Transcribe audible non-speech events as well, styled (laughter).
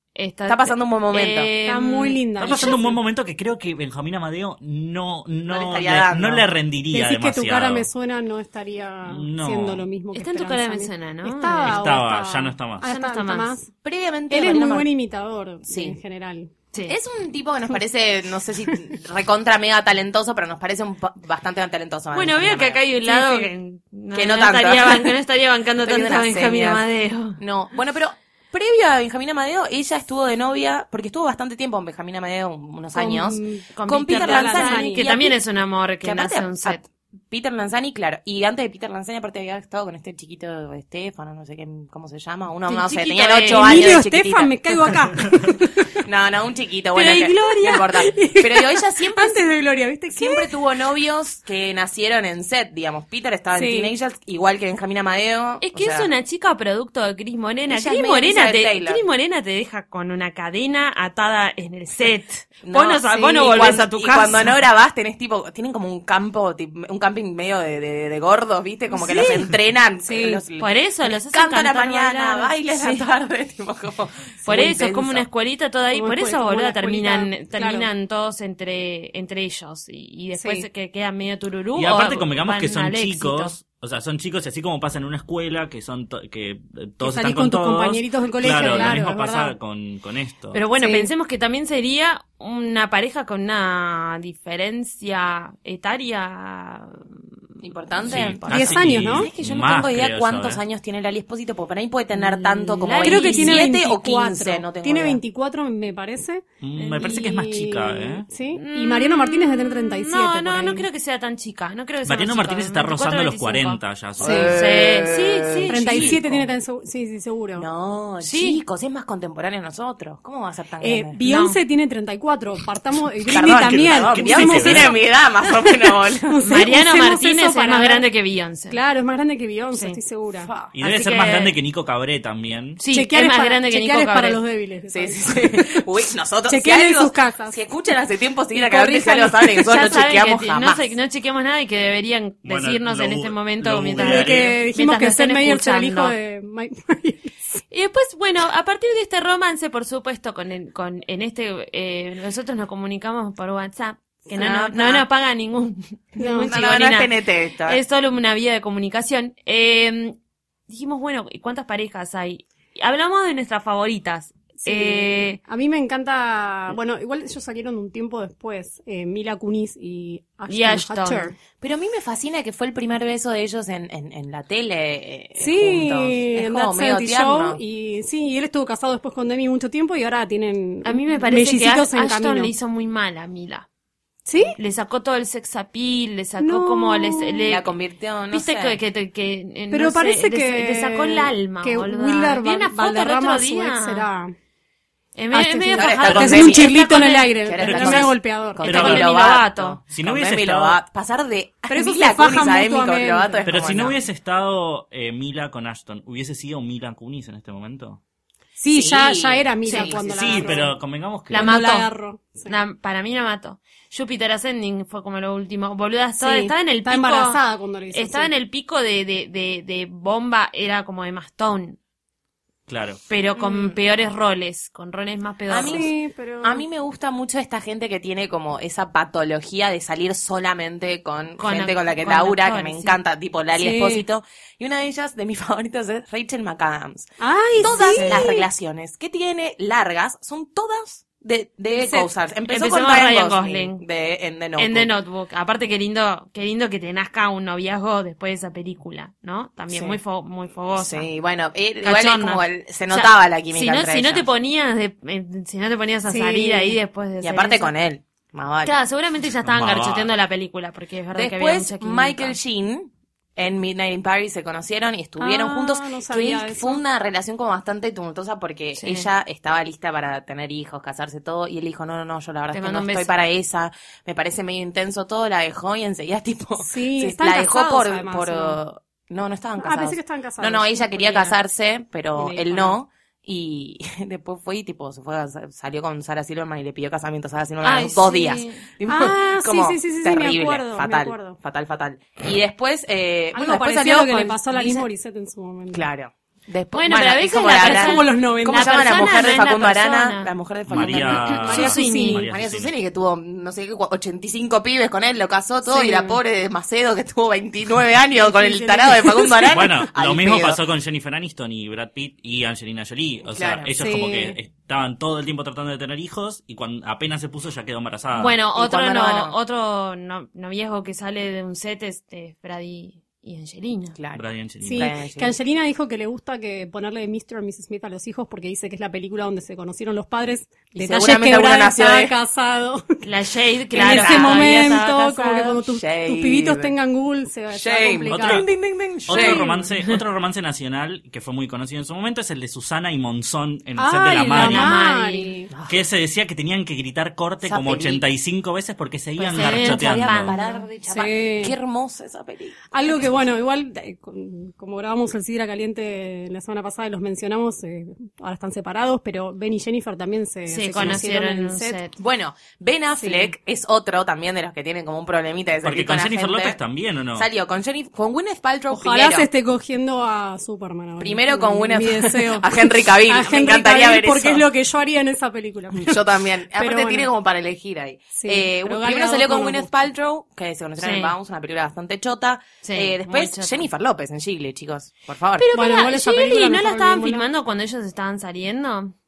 Está pasando un buen momento. Eh, Está em, muy linda. Está Y pasando yo- un buen momento que creo que Benjamín Amadeo no, No le no, estaría le, dando. no le rendiría Decís que tu demasiado. cara me suena no estaría No. siendo lo mismo que Está en tu cara me Esperanza suena, ¿no? Estaba, Estaba, o ya no está más. Ah, Ya no está más. Previamente Él es Mariano muy Mar- buen imitador Sí. en general. Sí. Es un tipo que nos parece, no sé si recontra mega talentoso, pero nos parece un pa- bastante talentoso. Bueno, veo que acá hay un lado sí. que, no, Que no tanto. estaría, ban- que no estaría (laughs) bancando Estoy tanto a viendo las Benjamín señas. Amadeo. No, bueno, pero previo a Benjamín Amadeo, ella estuvo de novia, porque estuvo bastante tiempo con Benjamín Amadeo, un- unos años. Con, Peter Peter Lanzani, Lanzani, que y a también Pete- es un amor que, aparte nace un a- set. Peter Lanzani, claro. Y antes de Peter Lanzani, aparte había estado con este chiquito Estefano, no sé qué, cómo se llama. Uno El más, o sea, chiquito tenían ocho de- años. Emilio de chiquitita. Estefan, me caigo acá. (laughs) No, no, un chiquito, bueno. y que- Gloria. No importa. Pero digo, ella siempre, Antes de Gloria, ¿viste? ¿Qué? siempre tuvo novios que nacieron en set, digamos. Peter estaba Sí. en Teenagers, igual que Benjamín Amadeo. Es o que sea, es una chica producto de Cris Morena. Ella es Cris medio Morena, Elizabeth te, Taylor. Cris Morena te deja con una cadena atada en el (laughs) set. No, vos no, sab- sí, vos no y volvés cuando- a tu y casa. cuando no grabás tenés tipo, tienen como un campo, tip- un camping medio de, de- de gordos, ¿viste? Como que los (laughs) entrenan. eh, Sí, los- por eso los hacen Canta a la cantar, mañana, bailar. baila a Sí. la tarde, (laughs) tipo como... Por muy eso, es como intenso. una escuelita toda ahí. Como Por escue- eso, como una boluda, escuelita, terminan, claro. terminan todos entre, entre ellos. Y, y después Sí. que quedan medio tururú. Y o aparte convengamos van que son al éxito. chicos, o sea, son chicos y así como pasa en una escuela, que son to- que eh, todos Que están salís con, con tus todos. compañeritos del colegio, claro, claro, lo mismo es pasa verdad. con, con esto. Pero bueno, Sí. pensemos que también sería una pareja con una diferencia etaria. Importante. Sí, Importante. Diez casi años, ¿no? Es que yo no más, tengo idea creo yo, cuántos eh. años tiene Lali Espósito, porque para ahí puede tener tanto como Lali- Creo que tiene 27 24. o 15, no tengo tiene idea. 24, me parece. Mm, Me parece que es más Y- chica, ¿eh? Sí. Y Mariano Martínez debe tener 37. Mm. No, por no, ahí. no creo que sea tan chica. No creo que sea Mariano más chica, Martínez está 24, rozando los 25. 40 ya. Sí, ¿sabes? sí, sí, sí. 37 chico. tiene que segu- Sí, sí, seguro. No, Sí. chicos, es más contemporáneo a nosotros. ¿Cómo va a ser tan Eh, grande? Beyoncé tiene 34. Partamos. eh, Britney Perdón, que- también. perdón, Ah, ¿Qué Beyoncé hiciste, tiene Bea? mi edad, más o menos, (laughs) boludo. Use- Mariano usemos Martínez eso es para más ver- grande que Beyoncé. Claro, es más grande que Beyoncé, Sí. estoy segura. Y debe Así ser más que- grande que Nico Cabré también. Sí, Chequear es más para- grande que chequear Nico es para Cabré. los débiles. Sí, ¿sabes? sí, sí. Uy, nosotros. Chequean si en algo- sus casas. Si escuchan hace tiempo seguir a Corrijan. Cabrera, ya lo saben, nosotros (laughs) Ya no saben chequeamos que jamás. No, se- no chequeamos nada y que deberían Bueno, decirnos lo en bu- este lo momento mientras, Desde googlearé. que dijimos mientras que nos están Seth Meyer era el escuchando. hijo de Mike (laughs) Myers. Y después, bueno, a partir de este romance, por supuesto, con, el- con en este eh, nosotros nos comunicamos por WhatsApp, que no, no, Ah, no, ah. nos paga ningún, No, ningún No, chivo no, ni no es nada. TNT esto. Es solo una vía de comunicación. Eh, dijimos, bueno, ¿y cuántas parejas hay? Y Hablamos de nuestras favoritas. Sí. Eh, a mí me encanta. Bueno, igual ellos salieron un tiempo después. eh, Mila Kunis y Ashton, Y Ashton. Kutcher. Pero a mí me fascina que fue el primer beso de ellos en, en, en la tele. eh, Sí, juntos. Es en como That medio 70 tierno. Show. Y sí, y él estuvo casado después con Demi mucho tiempo y ahora tienen. a mí me parece que mellizos Ash- en Ashton camino. le hizo muy mal a Mila. ¿Sí? Le sacó todo el sex appeal, le sacó No. como... Les, le- La convirtió, no Viste sé. que, que, que- que, eh, Pero no sé, parece le- que. le sacó el alma. Que boluda. Willard Vi una Val- foto el otro Valderrama, su día. ex, era. Eh, Ah, me- este me sí. iba a Ahora está fajar. con Te hace Demi. un Está chirlito con en el el- aire. Pero Pero está no con- sea golpeador. con Está Pero- con Demi Lovato. Si no Con hubiese Demi estado- Lovato. Pasar de Pero esos Mila se fajan Kunis a Demi con mutuamente. Lovato es Pero como, si no no. hubiese estado eh, Mila con Ashton, ¿hubiese sido Mila Kunis en este momento? Sí, Sí. Ya, ya era Mila Sí, cuando sí, la sí, agarró. pero convengamos que... La Cuando la mató. agarró. sí. Na- para mí la mató. Jupiter Ascending fue como lo último. Boluda, estaba, Sí, estaba en el está pico. embarazada cuando lo hizo. Estaba sí. en el pico de, de, de, de bomba, era como de Mastón, Claro. pero con Mm. peores roles, con roles más pedorros. A mí- Ah, Sí, pero. A mí me gusta mucho esta gente que tiene como esa patología de salir solamente con, Con gente ac- con la que con labura, que me actores, sí. encanta, tipo Lali Sí. Espósito. Y una de ellas, de mis (laughs) favoritas, es Rachel McAdams. Ay, Todas sí. las relaciones que tiene largas son todas de, de Sí. Ozark. Empezó Empezó con con Ryan, Ryan Gosling, Gosling. de en The en The Notebook. Notebook. Aparte, qué lindo, qué lindo que te nazca un noviazgo después de esa película, ¿no? También Sí. muy, fo- muy fogosa. Sí, bueno, eh, igual es Cachonda. como el- se O sea, notaba la química si no, entre si no ellas. te ponías de- eh, si no te ponías a Sí. salir ahí después de Y hacer aparte eso. con él, más vale. Claro, seguramente ya estaban Mamá. garchoteando la película, porque es verdad que había Después mucha química. Michael Sheen en Midnight in Paris se conocieron y estuvieron Ah, juntos. no que sabía él- eso. Fue una relación como bastante tumultuosa porque Sí. ella estaba lista para tener hijos, casarse todo y él dijo, no, no, no, yo la verdad Te es que mando no un estoy beso. para esa, me parece medio intenso todo, la dejó y enseguida (laughs) tipo, Sí, se- están la dejó casados, por, además, por, ¿no? no, no estaban Ah, casados. pensé que estaban casados. No, no, ella quería Mira. casarse, pero Y le él dijo no. Y (laughs) después fue y tipo, se fue a- salió con Sara Silverman y le pidió casamiento a Sara Silverman a Ay, los dos sí. días. Tipo, Ah, sí, sí, sí, sí, sí, me terrible, acuerdo, me fatal, acuerdo. fatal, fatal. Y después, eh, Algo bueno, después parecido a salió lo que con le pasó a Alanis Lisa- Morissette en su momento. Claro. (laughs) Después, Bueno, pero a veces es como la la, persona- gran- como los 90. ¿Cómo La se llama la persona mujer no de es la Facundo Arana? persona. La mujer de Facundo María, Arana. María Susini. María María Susini. Susini, que tuvo, no sé qué, cua- 85 pibes con él, lo casó todo, Sí. y la pobre de Macedo, que tuvo 29 años con el tarado (laughs) de Facundo Arana. (laughs) Bueno, lo al mismo pedo. pasó con Jennifer Aniston y Brad Pitt y Angelina Jolie. O sea, Claro. ellos Sí. como que estaban todo el tiempo tratando de tener hijos y cuando apenas se puso ya quedó Ah, embarazada. Bueno, Y otro cuando no ganó. no, otro no, noviazgo que sale de un set es de Brady y Angelina. Claro. Brad y Angelina. Sí, Brian Singer. que Angelina dijo que le gusta que ponerle Mr. y Mrs. Smith a los hijos porque dice que es la película donde se conocieron los padres. Y Detalles seguramente que alguno Brad nació estaba de- (laughs) ah, casado La Jade, en claro. todavía ese estaba momento, como que casada. cuando tus, Shame. tus pibitos tengan ghoul se va se va a Shame. complicar. Otra- Otro Shame. romance, otro romance nacional que fue muy conocido en su momento es el de Susana y Monzón en el set de Ay, La la Mari. Mari. Que se decía que tenían que gritar corte Esa como peli- 85 veces porque seguían Pues se veían garchoteando. chapando. Parar de chapar. Sí. Qué hermosa esa película. Algo que, bueno, igual, eh, con- como grabamos el Sidra Caliente la semana pasada y los mencionamos, eh, ahora están separados, pero Ben y Jennifer también se, Se se conocieron en un set. Bueno, Ben Affleck es otro también de los que tienen como un problemita de Porque salir con la Jennifer gente. López también, ¿o no? Salió con Jennifer, con Gwyneth Paltrow Ojalá primero. se esté cogiendo a Superman ahora. Primero con Mi Gwyneth deseo. (laughs) a Henry Cavill. A Me Henry encantaría Cavill ver porque eso. es lo que yo haría en esa película. (laughs) Yo también. Aparte bueno. tiene como para elegir ahí. Sí, Eh, pero Gal primero Gadot salió con no me Gwyneth gusta. Paltrow, que se conocieron Sí. en Bounce, una película bastante chota. Sí, Eh, después muy chota. Jennifer López en Gigli, chicos, por favor. Pero Bueno, pará, igual esa Shirley, película ¿no no la fue estaban ninguna. filmando cuando ellos estaban saliendo?